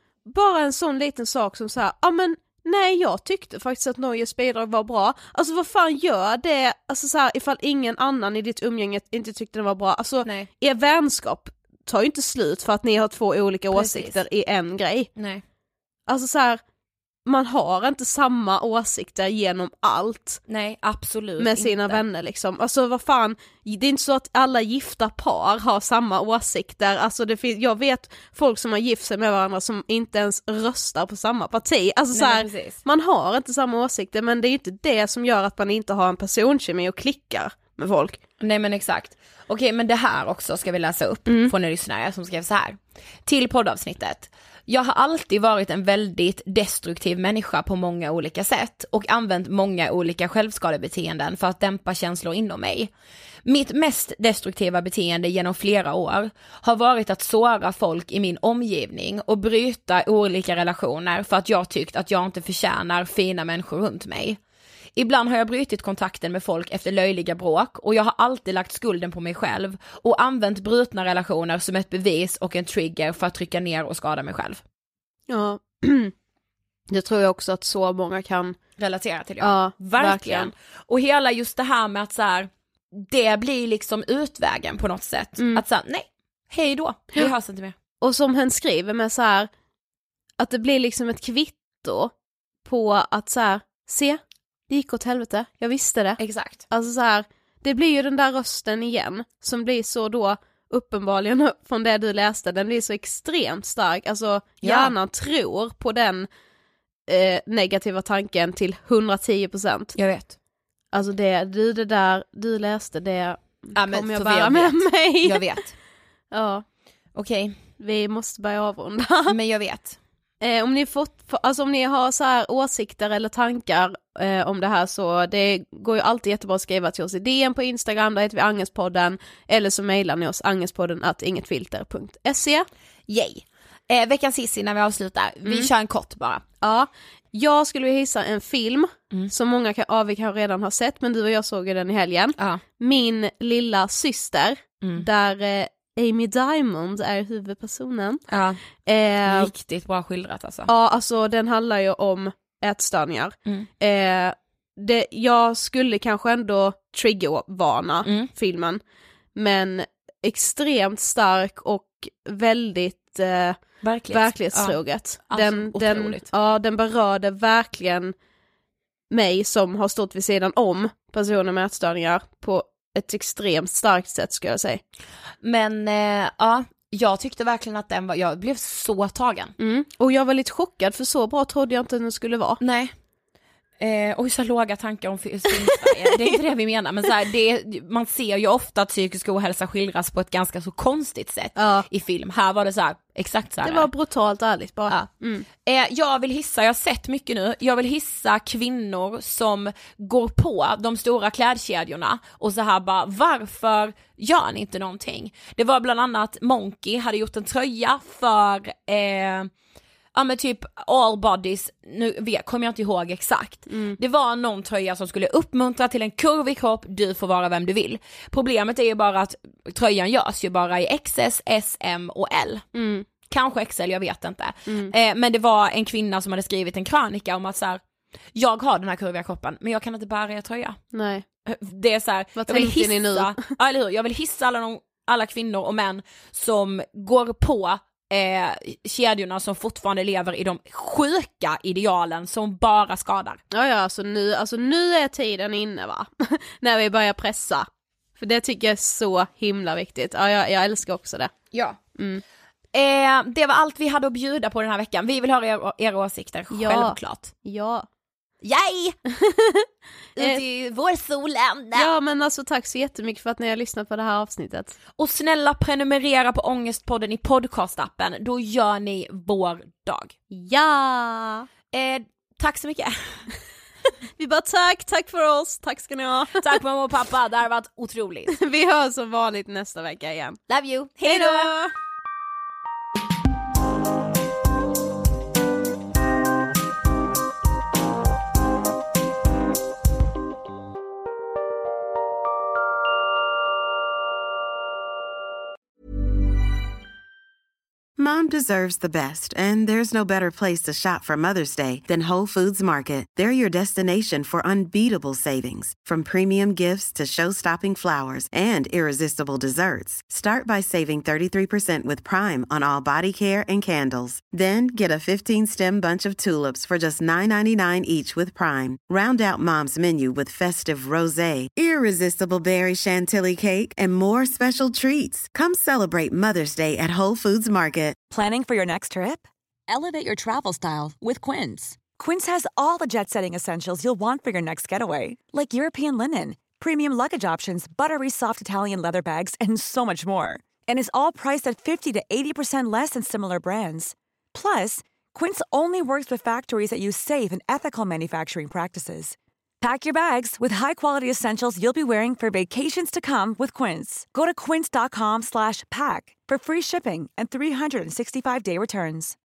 bara en sån liten sak som så här, ja men nej jag tyckte faktiskt att Norges bidrag var bra, alltså vad fan gör det, alltså så här, ifall ingen annan i ditt umgänge inte tyckte den var bra, alltså Nej. er vänskap tar ju inte slut för att ni har två olika Precis. åsikter i en grej. Nej. Alltså så här, man har inte samma åsikter genom allt Nej absolut med sina inte. vänner liksom. Alltså vad fan, det är inte så att alla gifta par har samma åsikter, alltså det finns, jag vet folk som har gift sig med varandra som inte ens röstar på samma parti, alltså så här, man har inte samma åsikter men det är ju inte det som gör att man inte har en personkemi och klickar med folk. Nej men exakt. Okej men det här också ska vi läsa upp från en lyssnare som skrev så här. Till poddavsnittet. Jag har alltid varit en väldigt destruktiv människa på många olika sätt och använt många olika självskadebeteenden för att dämpa känslor inom mig. Mitt mest destruktiva beteende genom flera år har varit att såra folk i min omgivning och bryta olika relationer för att jag tyckt att jag inte förtjänar fina människor runt mig. Ibland har jag brutit kontakten med folk efter löjliga bråk och jag har alltid lagt skulden på mig själv och använt brutna relationer som ett bevis och en trigger för att trycka ner och skada mig själv. Ja, det tror jag också att så många kan Relatera till det. Ja, verkligen. verkligen. Och hela just det här med att så här, det blir liksom utvägen på något sätt. Mm. Att säga nej, hej då, vi hörs inte mer. Och som hen skriver med så här att det blir liksom ett kvitto på att så här, se, det gick åt helvete, jag visste det. Exakt. Alltså så här, det blir ju den där rösten igen som blir så då uppenbarligen från det du läste, den blir så extremt stark, alltså hjärnan tror på den eh, negativa tanken till 110%. Jag vet. Alltså det, du det där du läste det Ja, kommer jag bära jag med mig. Jag vet. Ja, Okej, vi måste börja avrunda. men jag vet. Eh, om, ni fått, alltså om ni har så här åsikter eller tankar eh, om det här så det går ju alltid jättebra att skriva till oss i DM på Instagram, där heter vi Angespodden, eller så mejlar ni oss angespodden att ingetfilter.se. Yay. Eh, veckans hiss innan vi avslutar, vi Mm. kör en kort bara. Ja, jag skulle vilja hissa en film Mm. som många kan, ja, vi kanske redan har sett, men du och jag såg ju den i helgen. Ja. Min lilla syster, Mm. där eh, Amy Diamond är huvudpersonen. Ja. Eh, Riktigt bra skildrat alltså. Ja, alltså den handlar ju om ätstörningar. Mm. Eh, det, jag skulle kanske ändå triggervarna Mm. filmen, men extremt stark och väldigt eh, Verkligt. verklighetstroget. Ja. Alltså, den, den, ja, den berörde verkligen mig som har stått vid sidan om personer med ätstörningar på ett extremt starkt sätt skulle jag säga. Men eh, ja, jag tyckte verkligen att den var, jag blev så tagen. Mm. Och jag var lite chockad för så bra trodde jag inte den skulle vara. Nej. Eh, och så låga tankar om fi- film-Sverige. det är inte det vi menar men så här, det, man ser ju ofta att psykisk ohälsa skildras på ett ganska så konstigt sätt Ja. i film. Här var det så här, exakt så här. Det var brutalt ärligt bara. Ja. Mm. Eh, jag vill hissa, jag har sett mycket nu, jag vill hissa kvinnor som går på de stora klädkedjorna och så här bara varför gör ni inte någonting? Det var bland annat Monkey hade gjort en tröja för eh, Ja men typ all bodies, nu vet, kommer jag inte ihåg exakt. Det var någon tröja som skulle uppmuntra till en kurvig kropp, du får vara vem du vill. Problemet är ju bara att tröjan görs ju bara i XS, S, M och L. Mm. Kanske XL, jag vet inte. Eh, men det var en kvinna som hade skrivit en krönika om att så här, jag har den här kurviga kroppen men jag kan inte bära er tröja. Nej. Det är så här, Vad jag vill tänker ni nu? hissa, ja, eller hur? Jag vill hissa alla, de, alla kvinnor och män som går på eh, kedjorna som fortfarande lever i de sjuka idealen som bara skadar. Ja ja, alltså nu, alltså nu är tiden inne va? När vi börjar pressa. För det tycker jag är så himla viktigt. Ja, jag, jag älskar också det. Ja. Mm. Eh, det var allt vi hade att bjuda på den här veckan. Vi vill höra er, era åsikter, Ja. självklart. Ja. Yay! Ut i vårsolen! Ja men alltså tack så jättemycket för att ni har lyssnat på det här avsnittet. Och snälla prenumerera på Ångestpodden i podcastappen, då gör ni vår dag. Ja! Eh, tack så mycket. Vi bara tack, tack för oss, tack ska ni ha. Tack mamma och pappa, det här har varit otroligt. Vi hörs som vanligt nästa vecka igen. Love you, Hej hejdå! Deserves the best, and there's no better place to shop for Mother's Day than Whole Foods Market. They're your destination for unbeatable savings, from premium gifts to show-stopping flowers and irresistible desserts. Start by saving 33% with Prime on all body care and candles. Then get a 15-stem bunch of tulips for just $9.99 each with Prime. Round out Mom's menu with festive rosé, irresistible berry chantilly cake, and more special treats. Come celebrate Mother's Day at Whole Foods Market. Planning for your next trip? Elevate your travel style with Quince. Quince has all the jet setting essentials you'll want for your next getaway, like European linen, premium luggage options, buttery soft Italian leather bags, and so much more. And is all priced at 50 to 80% less than similar brands. Plus, Quince only works with factories that use safe and ethical manufacturing practices. Pack your bags with high-quality essentials you'll be wearing for vacations to come with Quince. Go to quince.com/pack for free shipping and 365-day returns.